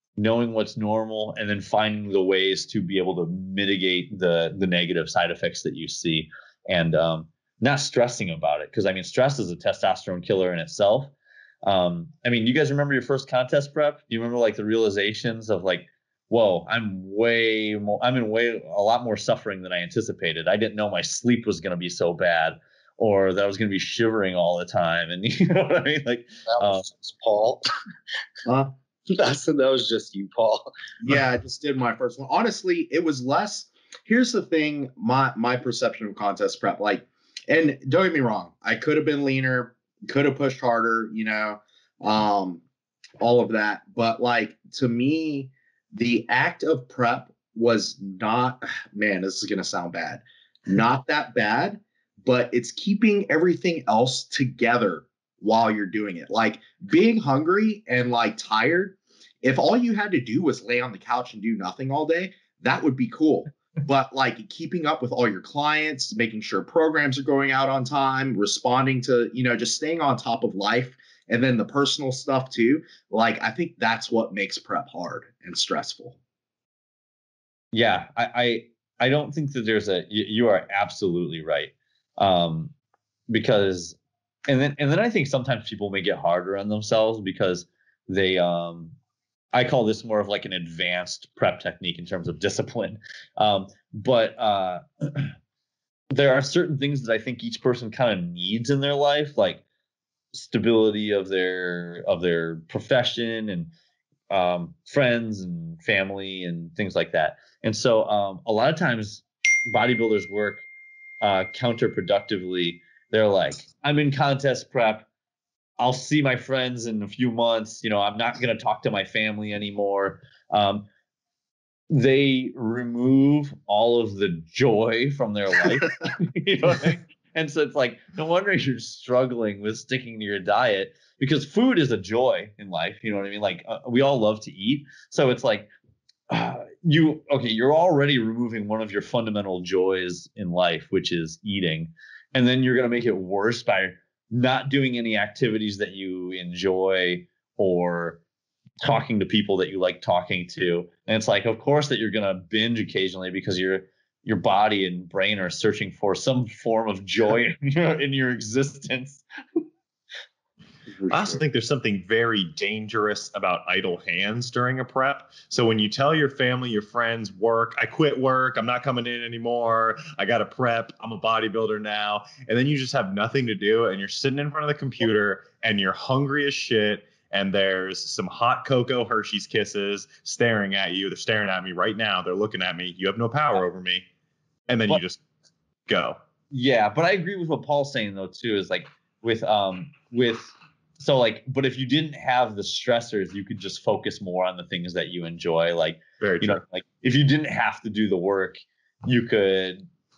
knowing what's normal and then finding the ways to be able to mitigate the the negative side effects that you see and um, not stressing about it because I mean stress is a testosterone killer in itself. Um, I mean, you guys remember your first contest prep? Do you remember like the realizations of like, whoa, I'm way more, I'm in way a lot more suffering than I anticipated. I didn't know my sleep was going to be so bad, or that I was going to be shivering all the time, and you know what I mean? Like, that was um, Paul. huh? That's that was just you, Paul. yeah, I just did my first one. Honestly, it was less. Here's the thing: my my perception of contest prep, like, and don't get me wrong, I could have been leaner, could have pushed harder, you know, um, all of that. But like to me, the act of prep was not. Man, this is gonna sound bad. Not that bad, but it's keeping everything else together while you're doing it. Like being hungry and like tired, if all you had to do was lay on the couch and do nothing all day, that would be cool. but like keeping up with all your clients, making sure programs are going out on time, responding to, you know, just staying on top of life and then the personal stuff too. Like I think that's what makes prep hard and stressful. Yeah, I I, I don't think that there's a you, you are absolutely right. Um because and then and then I think sometimes people may get harder on themselves because they um I call this more of like an advanced prep technique in terms of discipline. Um, but uh, there are certain things that I think each person kind of needs in their life, like stability of their of their profession and um, friends and family and things like that. And so um, a lot of times bodybuilders work uh, counterproductively they're like, I'm in contest prep. I'll see my friends in a few months. You know, I'm not going to talk to my family anymore. Um, they remove all of the joy from their life. you know I mean? And so it's like, no wonder you're struggling with sticking to your diet because food is a joy in life. You know what I mean? Like, uh, we all love to eat. So it's like, uh, you, okay, you're already removing one of your fundamental joys in life, which is eating and then you're going to make it worse by not doing any activities that you enjoy or talking to people that you like talking to and it's like of course that you're going to binge occasionally because your your body and brain are searching for some form of joy in your, in your existence I also think there's something very dangerous about idle hands during a prep. So when you tell your family, your friends, work, I quit work, I'm not coming in anymore, I got a prep, I'm a bodybuilder now, and then you just have nothing to do and you're sitting in front of the computer and you're hungry as shit and there's some hot cocoa Hershey's kisses staring at you. They're staring at me right now. They're looking at me. You have no power over me. And then but, you just go. Yeah, but I agree with what Paul's saying though too is like with um with so like but if you didn't have the stressors you could just focus more on the things that you enjoy like Very you true. know like if you didn't have to do the work you could